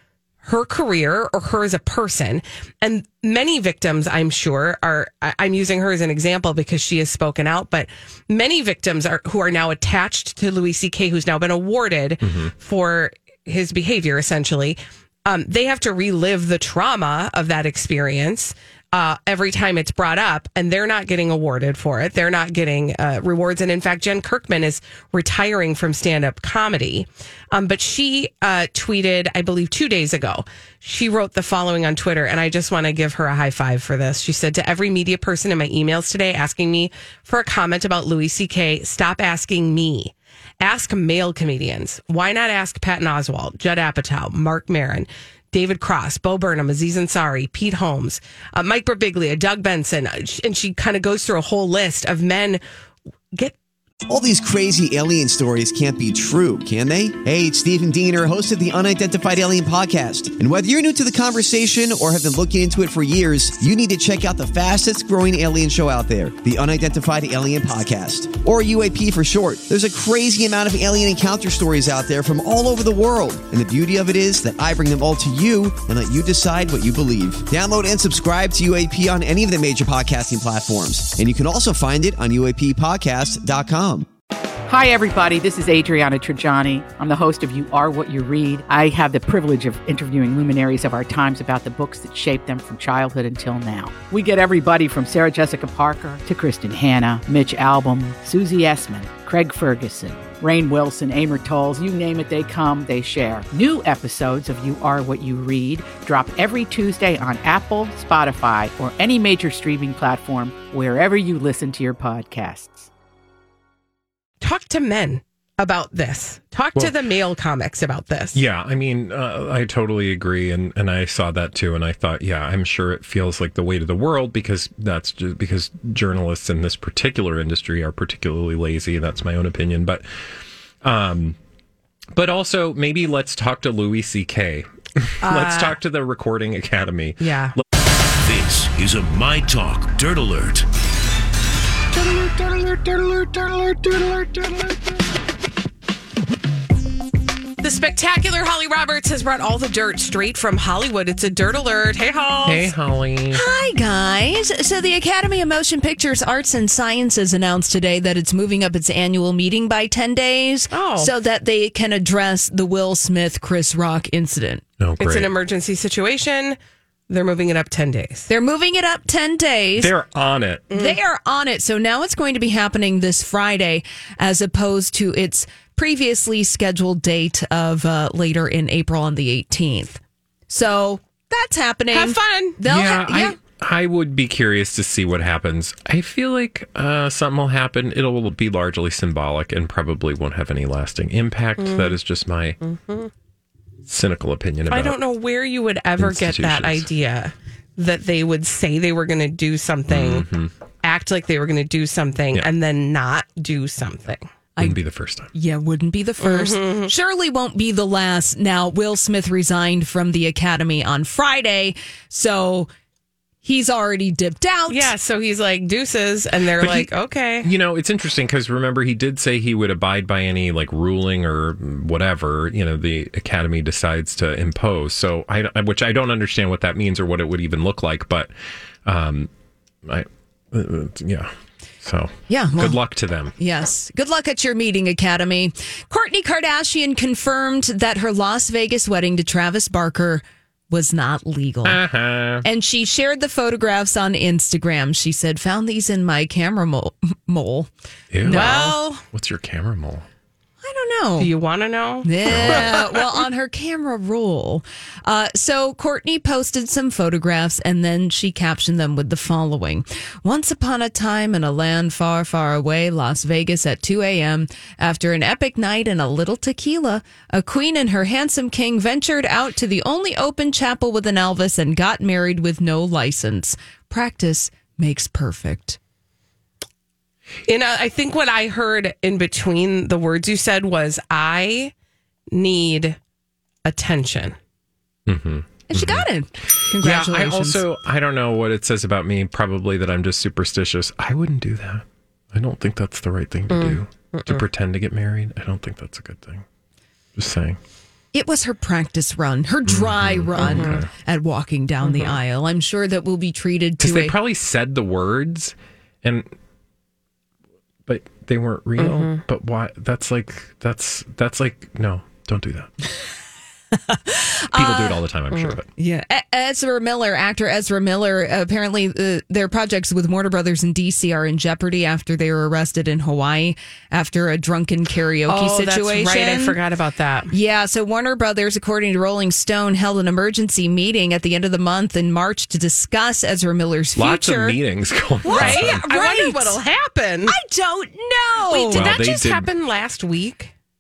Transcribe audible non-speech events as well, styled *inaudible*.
her career or her as a person. And many victims, I'm sure, are, I'm using her as an example because she has spoken out, but many victims are, who are now attached to Louis C.K., who's now been awarded mm-hmm. for his behavior, essentially. Um, they have to relive the trauma of that experience uh, every time it's brought up, and they're not getting awarded for it. They're not getting uh, rewards. And in fact, Jen Kirkman is retiring from stand up comedy. Um, but she uh, tweeted, I believe, two days ago. She wrote the following on Twitter, and I just want to give her a high five for this. She said, To every media person in my emails today asking me for a comment about Louis C.K., stop asking me. Ask male comedians. Why not ask Patton Oswalt, Judd Apatow, Marc Maron? David Cross, Bo Burnham, Aziz Ansari, Pete Holmes, uh, Mike Birbiglia, Doug Benson, uh, and she kind of goes through a whole list of men. Get All these crazy alien stories can't be true, can they? Hey, it's Stephen Diener, host of the Unidentified Alien Podcast. And whether you're new to the conversation or have been looking into it for years, you need to check out the fastest growing alien show out there, the Unidentified Alien Podcast, or UAP for short. There's a crazy amount of alien encounter stories out there from all over the world. And the beauty of it is that I bring them all to you and let you decide what you believe. Download and subscribe to UAP on any of the major podcasting platforms. And you can also find it on UAPpodcast.com. Hi, everybody. This is Adriana Trigiani. I'm the host of You Are What You Read. I have the privilege of interviewing luminaries of our times about the books that shaped them from childhood until now. We get everybody from Sarah Jessica Parker to Kristin Hannah, Mitch Albom, Susie Essman, Craig Ferguson, Rainn Wilson, Amor Towles, you name it, they come, they share. New episodes of You Are What You Read drop every Tuesday on Apple, Spotify, or any major streaming platform wherever you listen to your podcasts. Talk to men about this. Talk to the male comics about this. Yeah, I mean, uh, I totally agree, and and I saw that too, and I thought, yeah, I'm sure it feels like the weight of the world because that's just because journalists in this particular industry are particularly lazy. That's my own opinion, but um, but also maybe let's talk to Louis C.K. *laughs* let's talk to the Recording Academy. Yeah. This is a My Talk Dirt Alert. The spectacular Holly Roberts has brought all the dirt straight from Hollywood. It's a dirt alert. Hey, Holly. Hey, Holly. Hi, guys. So, the Academy of Motion Pictures Arts and Sciences announced today that it's moving up its annual meeting by 10 days Oh. so that they can address the Will Smith Chris Rock incident. Oh, It's great. an emergency situation. They're moving it up 10 days. They're moving it up 10 days. They're on it. They are on it. So now it's going to be happening this Friday as opposed to its previously scheduled date of uh, later in April on the 18th. So that's happening. Have fun. They'll yeah, ha- yeah. I I would be curious to see what happens. I feel like uh, something will happen. It'll be largely symbolic and probably won't have any lasting impact. That is just my cynical opinion about. I don't know where you would ever get that idea that they would say they were going to do something, mm-hmm. act like they were going to do something, Yeah. and then not do something. Wouldn't be the first time. Yeah, wouldn't be the 1st mm-hmm. Surely won't be the last. Now, Will Smith resigned from the Academy on Friday, so he's already dipped out. Yeah, so he's like deuces, and they're But he- like, okay. You know, it's interesting because remember he did say he would abide by any like ruling or whatever you know the academy decides to impose. So I, which I don't understand what that means or what it would even look like, but um, I, uh, yeah. So Yeah, well- good luck to them. Yes. Good luck at your meeting, Academy. Kourtney Kardashian confirmed that her Las Vegas wedding to Travis Barker was not legal. Uh-huh. And she shared the photographs on Instagram. She said, Found these in my camera mo- *laughs* mole. Ew. Well, What's your camera mole? I don't know. do you want to know? Yeah, *laughs* well, on her camera roll. Uh, so Kourtney posted some photographs and then she captioned them with the following Once upon a time in a land far, far away, Las Vegas at 2 a.m., after an epic night and a little tequila, a queen and her handsome king ventured out to the only open chapel with an Elvis and got married with no license. Practice makes perfect. In I think what I heard in between the words you said was, I need attention. Mm-hmm. And she mm-hmm. got it. Yeah, I also I don't know what it says about me. Probably that I'm just superstitious. I wouldn't do that. I don't think that's the right thing to mm. do. To pretend to get married. I don't think that's a good thing. Just saying. It was her practice run, her mm-hmm. dry run at walking down the aisle. I'm sure that will be treated to. Because they a. probably said the words, and but they weren't real. Mm-hmm. But why? That's like that's that's like no. Don't do that. *laughs* *laughs* People do it all the time. I'm sure, but yeah, Ezra Miller, actor Ezra Miller. Apparently, uh, their projects with Warner Brothers in DC are in jeopardy after they were arrested in Hawaii after a drunken karaoke Oh, situation. that's right. I forgot about that. Yeah, so Warner Brothers, according to Rolling Stone, held an emergency meeting at the end of the month in March to discuss Ezra Miller's future. lots of meetings going Right? on. I wonder Right. what'll happen. I don't know. Wait, did Well, that just did- happen last week?